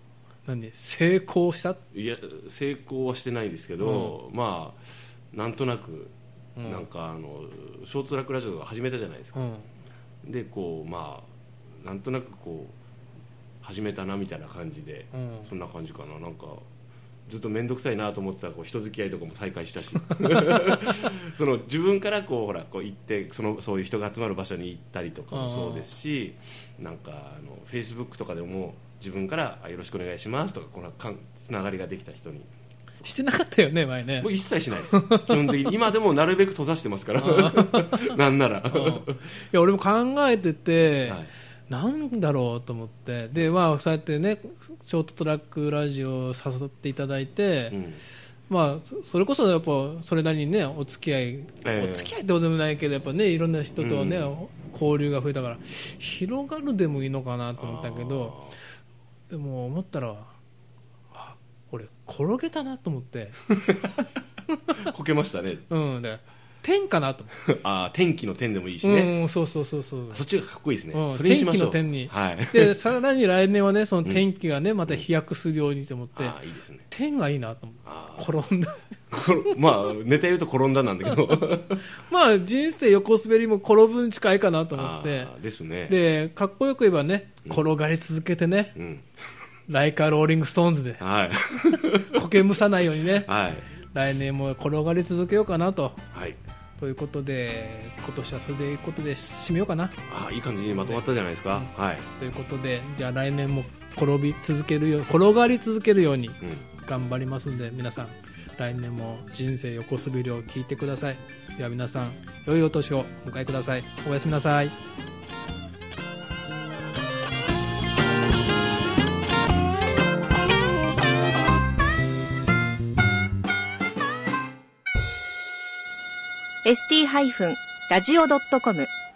何成功したいや成功はしてないですけど、まあなんとなく、うんなんかあのショートトラックラジオが始めたじゃないですかうんでこうまあなんとなくこう始めたなみたいな感じで、うんそんな感じかななんかずっと面倒くさいなと思ってたこう人付き合いとかも再 開したしその自分からこうほらこう行ってそのそういう人が集まる場所に行ったりとかもそうですしなんかあのフェイスブックとかでも自分からあ「よろしくお願いします」とかこのかんつながりができた人にしてなかったよね前 ねもう一切しないです基本 的に今でもなるべく閉ざしてますから なんなら、うんいや俺も考えてて、はいなんだろうと思ってでまあそうやってねショートトラックラジオを誘っていただいて、うんまあそそれこそやっぱそれなりにねお付き合い、ええお付き合いどうでもないけどやっぱねいろんな人とね、交流が増えたから広がるでもいいのかなと思ったけどでも思ったらあ俺転げたなと思って こけましたねうん、だから天かなと思ああ天気の天でもいいしう、ね、うん、そうそうそうそうそっちがかっこいいですね、うんそれにしましょ天気のう天にはいでさらに来年はねその天気がねまた飛躍するようにと思って、ああいいですね天がいいなと思ああう転んだ こ れまあネタ言うと転んだなんだけどまあ人生横滑りも転ぶに近いかなと思あってあですねでかっこよく言えばね転がり続けてね、うんライカ・ローリング・ストーンズ ではい苔むさないようにねはい来年も転がり続けようかなとはいということで今年はそれでいうことで締めようかなああいい感じにまとまったじゃないですか、はい、ということでじゃあ来年も転び続けるよう転がり続けるようにうん、頑張りますんで皆さん来年も人生横滑りを聞いてくださいでは皆さん良いお年をお迎えくださいおやすみなさい ST-radio.com